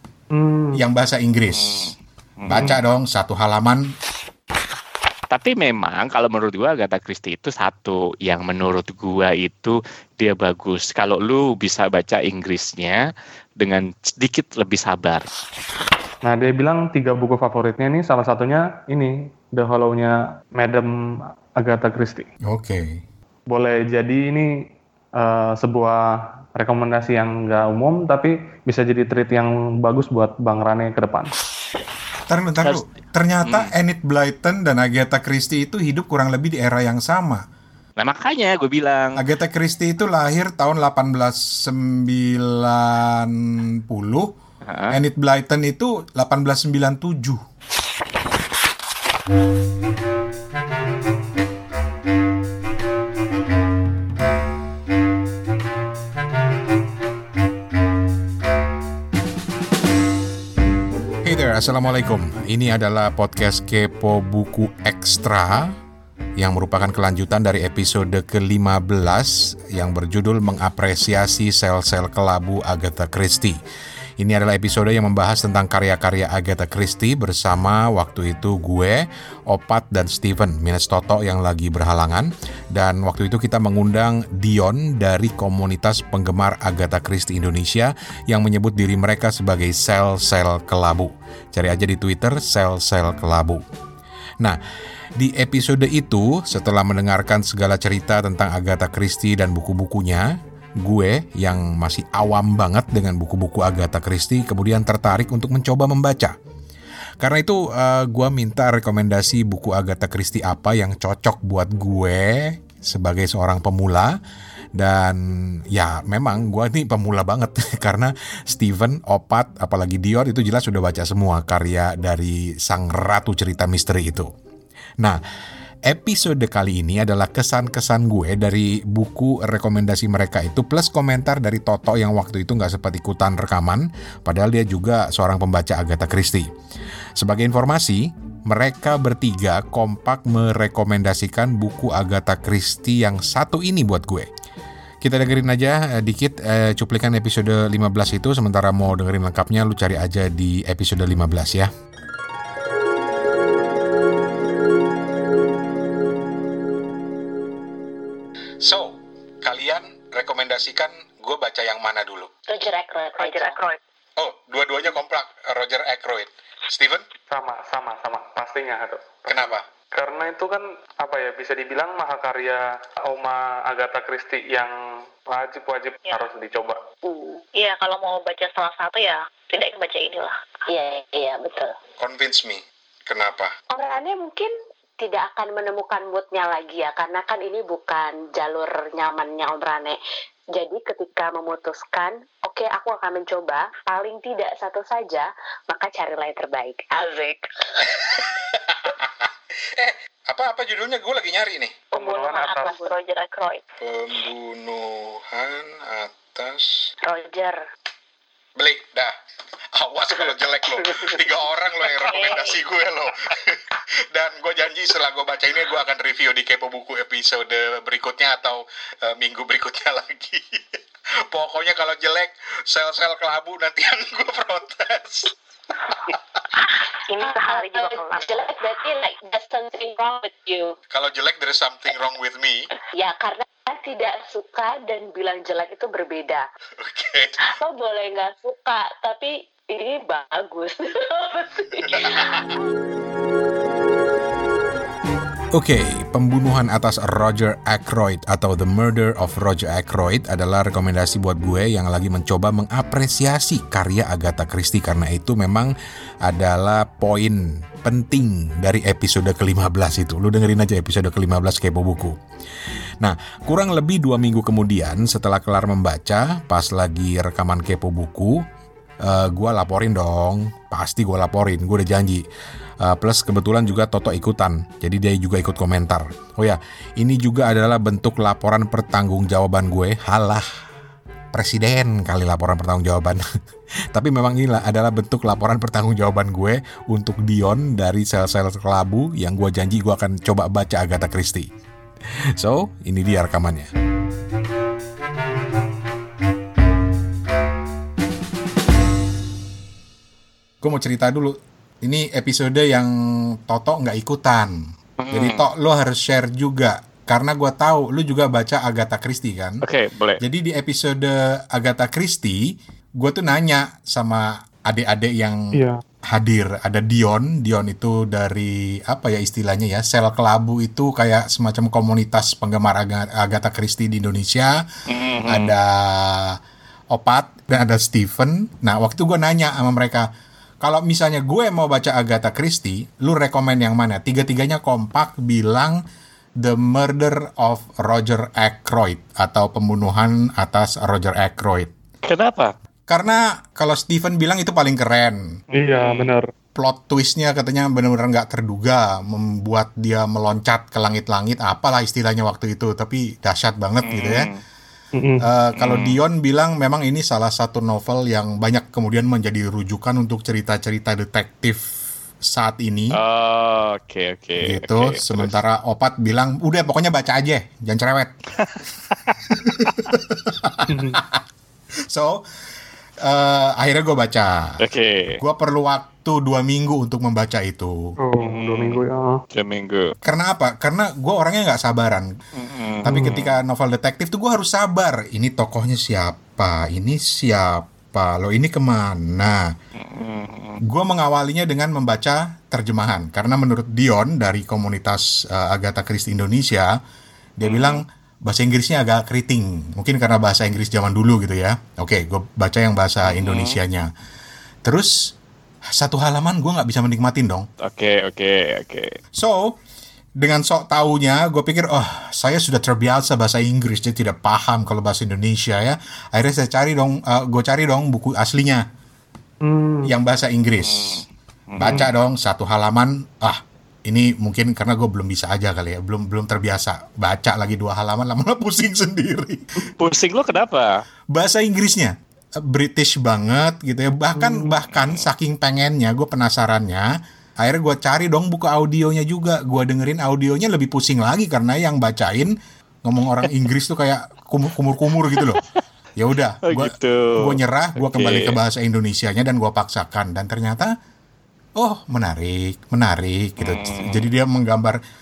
Hmm. yang bahasa Inggris. Baca dong satu halaman. Tapi memang kalau menurut gua Agatha Christie itu satu yang menurut gua itu dia bagus. Kalau lu bisa baca Inggrisnya dengan sedikit lebih sabar. Nah, dia bilang tiga buku favoritnya ini salah satunya ini The Hollow-nya Madam Agatha Christie. Oke. Boleh jadi ini eh, sebuah rekomendasi yang nggak umum, tapi bisa jadi treat yang bagus buat Bang Rane ke depan. Ternyata Enid Blyton dan Agatha Christie itu hidup kurang lebih di era yang sama. Nah makanya gue bilang Agatha Christie itu lahir tahun 1890. Hah? Enid Blyton itu 1897. Assalamualaikum. Ini adalah podcast Kepo Buku Ekstra yang merupakan kelanjutan dari episode ke-15 yang berjudul mengapresiasi sel-sel kelabu Agatha Christie. Ini adalah episode yang membahas tentang karya-karya Agatha Christie bersama waktu itu gue, Opat, dan Steven minus Toto yang lagi berhalangan. Dan waktu itu kita mengundang Dion dari komunitas penggemar Agatha Christie Indonesia yang menyebut diri mereka sebagai sel-sel kelabu. Cari aja di Twitter sel-sel kelabu. Nah, di episode itu setelah mendengarkan segala cerita tentang Agatha Christie dan buku-bukunya, gue yang masih awam banget dengan buku-buku Agatha Christie kemudian tertarik untuk mencoba membaca. Karena itu eh, gue minta rekomendasi buku Agatha Christie apa yang cocok buat gue sebagai seorang pemula dan ya memang gue ini pemula banget karena Steven, Opat, apalagi Dior itu jelas sudah baca semua karya dari sang ratu cerita misteri itu. Nah, episode kali ini adalah kesan-kesan gue dari buku rekomendasi mereka itu plus komentar dari Toto yang waktu itu nggak sempat ikutan rekaman, padahal dia juga seorang pembaca Agatha Christie. Sebagai informasi, mereka bertiga kompak merekomendasikan buku Agatha Christie yang satu ini buat gue. Kita dengerin aja eh, dikit eh, cuplikan episode 15 itu sementara mau dengerin lengkapnya lu cari aja di episode 15 ya. Kalian rekomendasikan gue baca yang mana dulu? Roger Ackroyd. Roger Ackroyd. Oh, dua-duanya komplak Roger Ackroyd. Steven, Sama, sama, sama. Pastinya itu. kenapa? Karena itu kan apa ya bisa dibilang mahakarya Oma Agatha Christie yang wajib-wajib Ya. harus dicoba. Hmm. Iya, kalau mau baca salah satu ya tidak baca inilah. Iya, iya betul. Convince me. Kenapa? Orangnya mungkin tidak akan menemukan moodnya lagi ya, karena kan ini bukan jalur nyamannya Om Rane. Jadi ketika memutuskan, oke aku akan mencoba, paling tidak satu saja, maka carilah yang terbaik. Azik. eh, apa-apa judulnya? Gue lagi nyari nih. Pembunuhan atas Roger Ackroyd. Pembunuhan atas... Roger. Beli, dah. Awas kalau jelek lo. Tiga orang lo yang rekomendasi gue lo. Dan gue janji setelah gue baca ini gue akan review di Kepo Buku episode berikutnya atau eh, minggu berikutnya lagi. Pokoknya kalau jelek, sel-sel kelabu nanti yang gue protes. Ini sehari juga kelar. jelek berarti like there's something wrong with you. Kalau jelek, there is something wrong with me. Ya karena tidak suka dan bilang jelek itu berbeda. Oke. Lo boleh nggak suka, tapi ini bagus. Oke, pembunuhan atas Roger Ackroyd atau The Murder of Roger Ackroyd adalah rekomendasi buat gue yang lagi mencoba mengapresiasi karya Agatha Christie karena itu memang adalah poin penting dari episode ke-15 itu. Lu dengerin aja episode ke-15 Kepo Buku. Nah, kurang lebih dua minggu kemudian setelah kelar membaca, pas lagi rekaman Kepo Buku, eh, gue laporin dong. Pasti gue laporin, gue udah janji. Uh, plus kebetulan juga Toto ikutan, jadi dia juga ikut komentar. Oh ya, ini juga adalah bentuk laporan pertanggungjawaban gue. Halah, presiden kali laporan pertanggungjawaban. Tapi memang inilah adalah bentuk laporan pertanggungjawaban gue untuk Dion dari sel-sel kelabu yang gue janji gue akan coba baca Agatha Christie. So, ini dia rekamannya. Gue mau cerita dulu. Ini episode yang Toto nggak ikutan. Jadi Tok lo harus share juga. Karena gue tahu lu juga baca Agatha Christie kan. Oke, boleh. Jadi di episode Agatha Christie, gue tuh nanya sama adik-adik yang Iya. hadir. Ada Dion, Dion itu dari apa ya istilahnya ya, sel kelabu itu kayak semacam komunitas penggemar Aga- Agatha Christie di Indonesia. Mhm. Ada Opat dan ada Steven. Nah waktu gue nanya sama mereka, kalau misalnya gue mau baca Agatha Christie, lu rekomen yang mana? Tiga-tiganya kompak bilang The Murder of Roger Ackroyd atau pembunuhan atas Roger Ackroyd. Kenapa? Karena kalau Steven bilang itu paling keren. Iya, benar. Plot twistnya katanya benar-benar nggak terduga, membuat dia meloncat ke langit-langit, apalah istilahnya waktu itu, tapi dahsyat banget gitu ya. Mm-mm. Eh, kalau Dion bilang memang ini salah satu novel yang banyak kemudian menjadi rujukan untuk cerita-cerita detektif saat ini. Oh, Oke, oke. gitu. oke, terus. Sementara Opat bilang, udah pokoknya baca aja, jangan cerewet. so, eh, akhirnya gue baca. Oke. Gue perlu waktu dua minggu untuk membaca itu. Oh, dua minggu ya. Dua minggu. Karena apa? Karena gue orangnya nggak sabaran. Mm-mm. Tapi ketika novel detektif tuh gue harus sabar. Ini tokohnya siapa? Ini siapa? Lo ini ke mana? Mm-mm. Gue mengawalinya dengan membaca terjemahan karena menurut Dion dari komunitas uh, Agatha Christie Indonesia, dia bilang bahasa Inggrisnya agak keriting, mungkin karena bahasa Inggris zaman dulu gitu ya. Oke, gue baca yang bahasa Indonesianya. Terus satu halaman gue nggak bisa menikmatin dong. Oke, oke, oke. So dengan sok taunya, gue pikir, oh saya sudah terbiasa bahasa Inggris, jadi tidak paham kalau bahasa Indonesia ya. Akhirnya saya cari dong, gue cari dong buku aslinya Hmm. yang bahasa Inggris. Baca dong satu halaman. Ah, ini mungkin karena gue belum bisa aja kali ya, belum belum terbiasa. Baca lagi dua halaman, lama-lama pusing sendiri. Pusing lo kenapa? Bahasa Inggrisnya British banget gitu ya. Bahkan bahkan saking pengennya, gue penasarannya. Akhirnya gue cari dong buku audionya juga. Gue dengerin audionya lebih pusing lagi karena yang bacain ngomong orang Inggris tuh kayak kumur-kumur gitu loh. Ya udah, Oh, gue gitu. gue nyerah, gue Oke. kembali ke bahasa Indonesianya dan gue paksakan dan ternyata oh menarik, menarik gitu. Hmm. Jadi dia menggambar